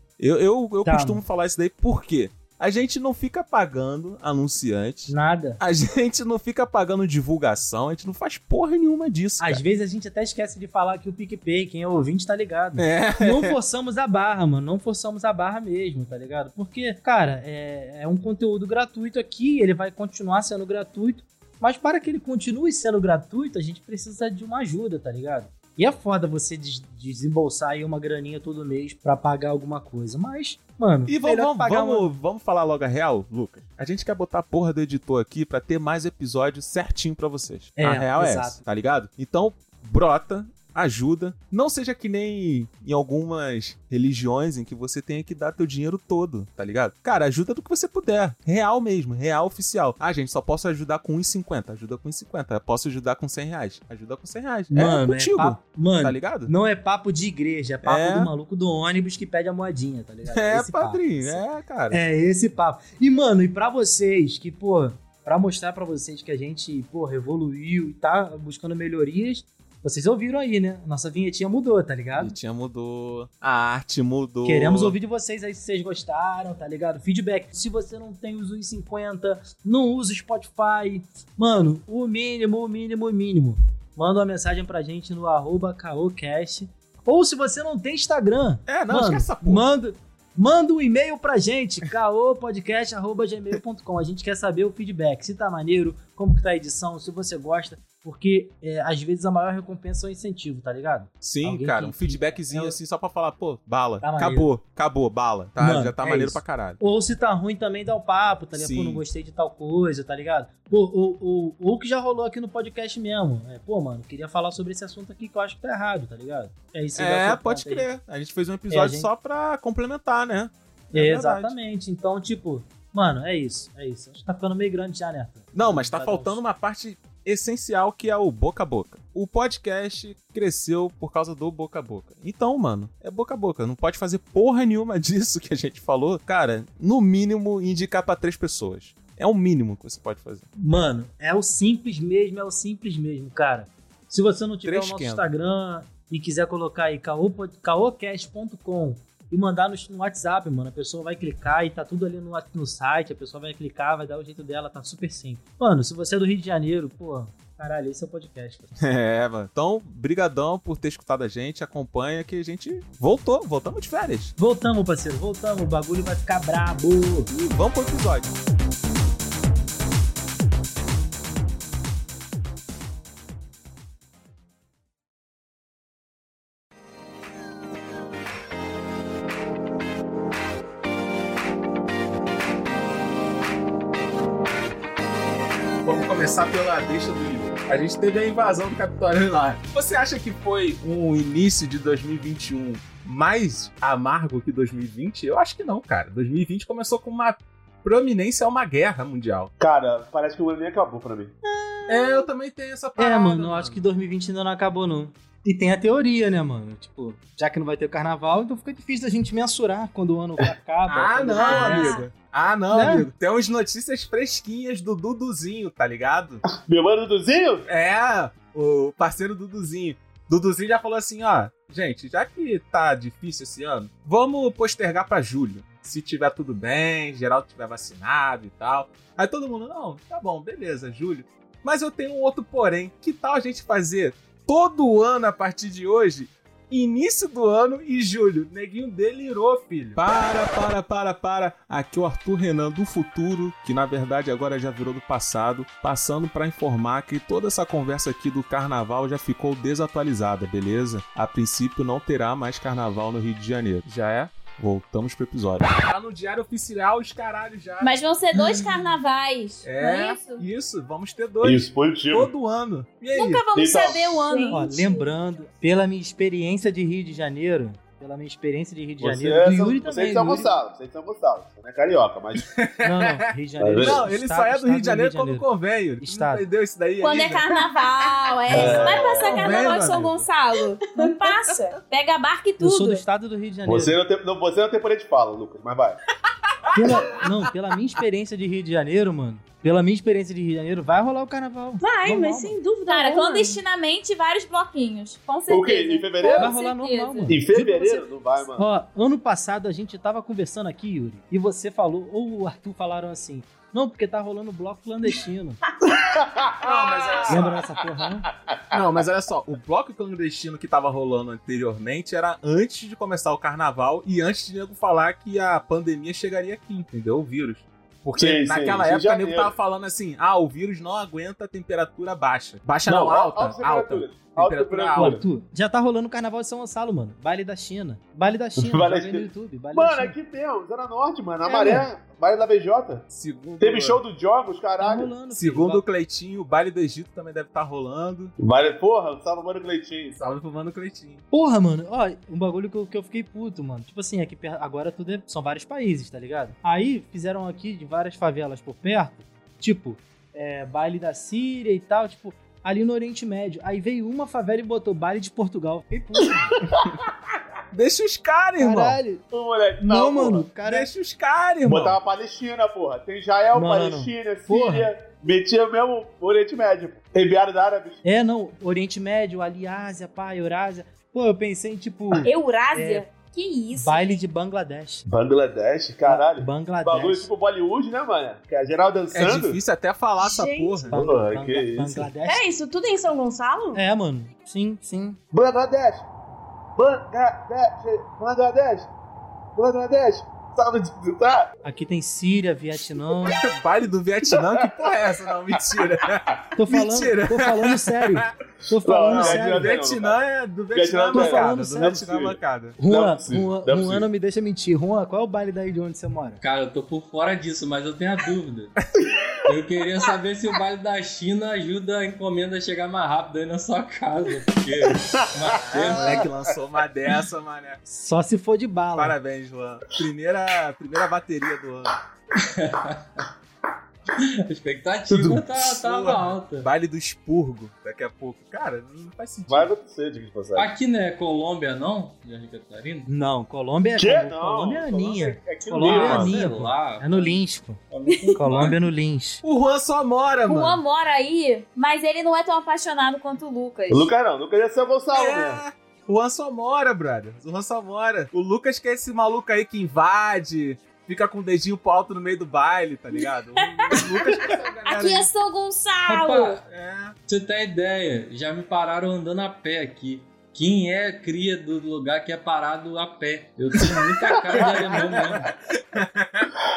Eu, eu, eu Tá, costumo mano. falar isso daí porque a gente não fica pagando anunciantes. nada. A gente não fica pagando divulgação, a gente não faz porra nenhuma disso. Às Cara. vezes a gente até esquece de falar que o PicPay, quem é ouvinte, tá ligado. É. Não forçamos a barra, mano. Não forçamos a barra mesmo, tá ligado? Porque, cara, é, é um conteúdo gratuito aqui, ele vai continuar sendo gratuito. Mas para que ele continue sendo gratuito, a gente precisa de uma ajuda, tá ligado? E é foda você des- desembolsar aí uma graninha todo mês pra pagar alguma coisa. Mas, mano, E vamos, melhor vamos, pagar uma- vamos, vamos falar logo a real, Lucas. A gente quer botar a porra do editor aqui pra ter mais episódios certinho pra vocês. É, a real exato. é essa, tá ligado? Então, brota, ajuda. Não seja que nem em algumas religiões em que você tenha que dar teu dinheiro todo, tá ligado? Cara, ajuda do que você puder. Real mesmo, real oficial. Ah, gente, só posso ajudar com 1,50. Ajuda com 1,50. Posso ajudar com 100 reais. Ajuda com 100 reais. é Mano, é contigo, papo- Mano, tá ligado? não é papo de igreja, é papo É. do maluco do ônibus que pede a moedinha, tá ligado? É, Esse papo. padrinho, é, cara. É esse papo. E, mano, e pra vocês que, pô, pra mostrar pra vocês que a gente, pô, evoluiu e tá buscando melhorias, vocês ouviram aí, né? Nossa vinhetinha mudou, tá A ligado? gente mudou, a arte mudou. Queremos ouvir de vocês aí se vocês gostaram, tá ligado? Feedback. Se você não tem os 1,50, não usa o Spotify. Mano, o mínimo, o mínimo, o mínimo. Manda uma mensagem pra gente no arroba KOCast. Ou se você não tem Instagram, É, não, Mano, esquece essa porra. Manda, manda um e-mail pra gente, caopodcast.gmail.com. A gente quer saber o feedback, se tá maneiro, como que tá a edição, se você gosta, porque é, às vezes a maior recompensa é o incentivo, tá ligado? Sim, Alguém cara, que- um feedbackzinho é- assim só pra falar, pô, bala, Tá maneiro. acabou, acabou, bala, tá? Mano, já tá é maneiro isso. pra caralho. Ou se tá ruim também dá o papo, tá ligado? Pô, Sim. não gostei de tal coisa, tá ligado? Pô, ou, ou, ou que já rolou aqui no podcast mesmo. É, pô, mano, queria falar sobre esse assunto aqui que eu acho que tá errado, tá ligado? E aí você vai É, pro pode ponto aí. crer. A gente fez um episódio É, gente- só pra complementar, né? É verdade. Exatamente. Então, tipo, mano, é isso, é isso. Acho que tá ficando meio grande já, né? Não, mas tá Cada um. faltando uma parte essencial que é o boca a boca. O podcast cresceu por causa do boca a boca. Então, mano, é boca a boca. Não pode fazer porra nenhuma disso que a gente falou. Cara, no mínimo, indicar pra três pessoas. É o mínimo que você pode fazer. Mano, é o simples mesmo, é o simples mesmo, cara. Se você não tiver o nosso 3.500. Instagram e quiser colocar aí caopo- caocast.com e mandar no, no WhatsApp, mano, a pessoa vai clicar e tá tudo ali no, no site, a pessoa vai clicar, vai dar o jeito dela, tá super simples. Mano, se você é do Rio de Janeiro, pô, Caralho, esse é o podcast. É, mano. Então, brigadão por ter escutado a gente. Acompanha que a gente voltou. Voltamos de férias. Voltamos, parceiro, voltamos. O bagulho vai ficar brabo. E vamos pro episódio. Vamos começar pela deixa do livro. A gente teve a invasão do Capitólio lá. Você acha que foi um início de 2021 mais amargo que 2020? Eu acho que não, cara. 2020 começou com uma prominência a uma guerra mundial. Cara, parece que o ano nem acabou pra mim. É, eu também tenho essa parada. É, mano, eu acho que 2020 ainda não acabou, não. E tem a teoria, né, mano? Tipo, já que não vai ter carnaval, então fica difícil da gente mensurar quando o ano acaba. Ah, quando- não, amigo. Ah, não, Né? amigo. Tem umas notícias fresquinhas do Duduzinho, tá ligado? Meu mano Duduzinho? É, o parceiro Duduzinho. Duduzinho já falou assim, ó, gente, já que tá difícil esse ano, vamos postergar pra julho. Se tiver tudo bem, geral tiver vacinado e tal. Aí todo mundo, não, tá bom, beleza, julho. Mas eu tenho um outro porém. Que tal a gente fazer todo ano a partir de hoje? Início do ano e julho. Neguinho delirou, filho. Para, para, para, para. Aqui é o Arthur Renan do futuro, que na verdade agora já virou do passado, passando pra informar que toda essa conversa aqui do carnaval já ficou desatualizada, beleza? A princípio não terá mais carnaval no Rio de Janeiro. Já é? Voltamos pro episódio. Tá no Diário Oficial os caralhos já. Mas vão ser dois carnavais, não É, é isso? isso? vamos ter dois. Isso, positivo. Todo ano. E aí? Nunca vamos Então, saber o ano. Ó, lembrando, pela minha experiência de Rio de Janeiro, pela minha experiência de Rio de Você Janeiro, é, do São- Yuri você é também. de São Yuri- Gonçalo, você é de São Gonçalo. Você não é carioca, mas Não, não, Rio de Janeiro. Tá vendo? Não, ele Estado- só é do Rio Estado de Janeiro quando convém. Yuri. Tu não Estado. entendeu isso daí? Quando é ainda? carnaval, é. Você vai passar Tá carnaval vendo, em São amigo? Gonçalo. Não passa. Pega a barca e Eu sou do tudo. estado do Rio de Janeiro. você não, tem, não, você não tem poder de fala, Lucas, mas vai. Pela- não, pela minha experiência de Rio de Janeiro, mano. Pela minha experiência de Rio de Janeiro, vai rolar o carnaval. Vai, Normal, mas sem dúvida. Cara, alguma. clandestinamente, vários bloquinhos. Com certeza. O quê? Em fevereiro? Vai rolar certeza. normal, mano. Em fevereiro? Não vai, mano. Ó, ano passado a gente tava conversando aqui, Yuri, e você falou, ou o Arthur falaram assim, não, porque tá rolando bloco clandestino. Não, Ah, mas é assim, olha só. Lembra dessa porra, né? não? Não, mas olha só, o bloco clandestino que tava rolando anteriormente era antes de começar o carnaval e antes de nego falar que a pandemia chegaria aqui, entendeu? O vírus. Porque Sim, sim, naquela isso em época o nego janeiro. tava falando assim: ah, o vírus não aguenta temperatura baixa. Baixa não, Não, alta, alta alta. temperatura. Alta Temperatura Ô, alta. temperatura. Arthur, já tá rolando o carnaval de São Gonçalo, mano. Baile da China. Baile da China, Baile da joga aí no China. YouTube. Baile Mano, é da China. aqui tem, Zona Norte, mano. É, A maré, né? Maré da BJ. Segundo, Teve show do Jogos, Tá caralho. rolando, filho. Segundo o Cleitinho, o baile do Egito também deve estar rolando. Vale, porra, salva mano Cleitinho. Salve pro mano Cleitinho. Porra, mano, ó, um bagulho que eu, que eu fiquei puto, mano. Tipo assim, aqui per- agora tudo é- são vários países, tá ligado? Aí fizeram aqui de várias favelas por perto, tipo, é, baile da Síria e tal, tipo, ali no Oriente Médio. Aí veio uma favela e botou baile de Portugal. Fiquei puto, Deixa os caras, irmão. caralho. Ô, moleque, Não, porra. mano, cara. Deixa os caras, irmão. Botava Palestina, porra. Tem Israel, Não, Palestina, Porra. Síria. Metia mesmo o Oriente Médio. pô. Enviado da Árabe. É, não, Oriente Médio, ali Ásia, pá, Eurásia. Pô, eu pensei em, tipo, Eurásia? Que isso? baile de Bangladesh. Bangladesh, caralho. Bagulho Bangladesh. tipo Bollywood, né, mano? Que a geral É dançando. difícil até falar essa Gente. porra. Bang- Porra, Bang- que isso. Bangladesh. Pera É isso, tudo em São Gonçalo? É, mano. Sim, sim. Bangladesh. Bangladesh. Bangladesh. Bangladesh. Salve de tá? Aqui tem Síria, Vietnã. Baile do Vietnã? Que porra é essa? Não, mentira. Tô falando, Mentira. tô falando sério. Tô falando Não, Sério, sério. do não, Vietnã é do Vietnã Vietnã é não é bancada. errado, Do não é Vietnã é possível. bancada. Não é Juan, possível, Juan, não é Juan possível. não me deixa mentir. Juan, qual é o baile daí de onde você mora? Cara, eu tô por fora disso, mas eu tenho a dúvida. Eu queria saber se o baile da China ajuda a encomenda a chegar mais rápido aí na sua casa, porque O É. moleque lançou uma dessa, mané. Só se for de bala. Parabéns, Luan. Primeira, primeira bateria do ano. a expectativa tá, tava alta. Baile do Expurgo, daqui a pouco. Cara, não faz sentido. Vai acontecer, diga de passagem. Aqui não é Colômbia, não? Jardim Catarina? Não, Colômbia é. Que? Colômbia, Não. é a Aninha. É que Colômbia é Colômbia, a mano. Aninha, sei pô. lá. É no Lins, pô. Colômbia é no Lins. O Juan só mora, O Juan mano. mora aí, mas ele não é tão apaixonado quanto o Lucas. Lucas não, Lucas ia ser o Gonçalo mesmo. É. O Juan só mora, brother. O Juan só mora. O Lucas que é esse maluco aí que invade, fica com o dedinho pro alto no meio do baile, tá ligado? O Lucas com essa galera Aqui é aí. São Gonçalo! Rapaz, É. pra você ter ideia, já me pararam andando a pé aqui. Quem é cria do lugar que é parado a pé? Eu tenho muita cara de alemão mesmo.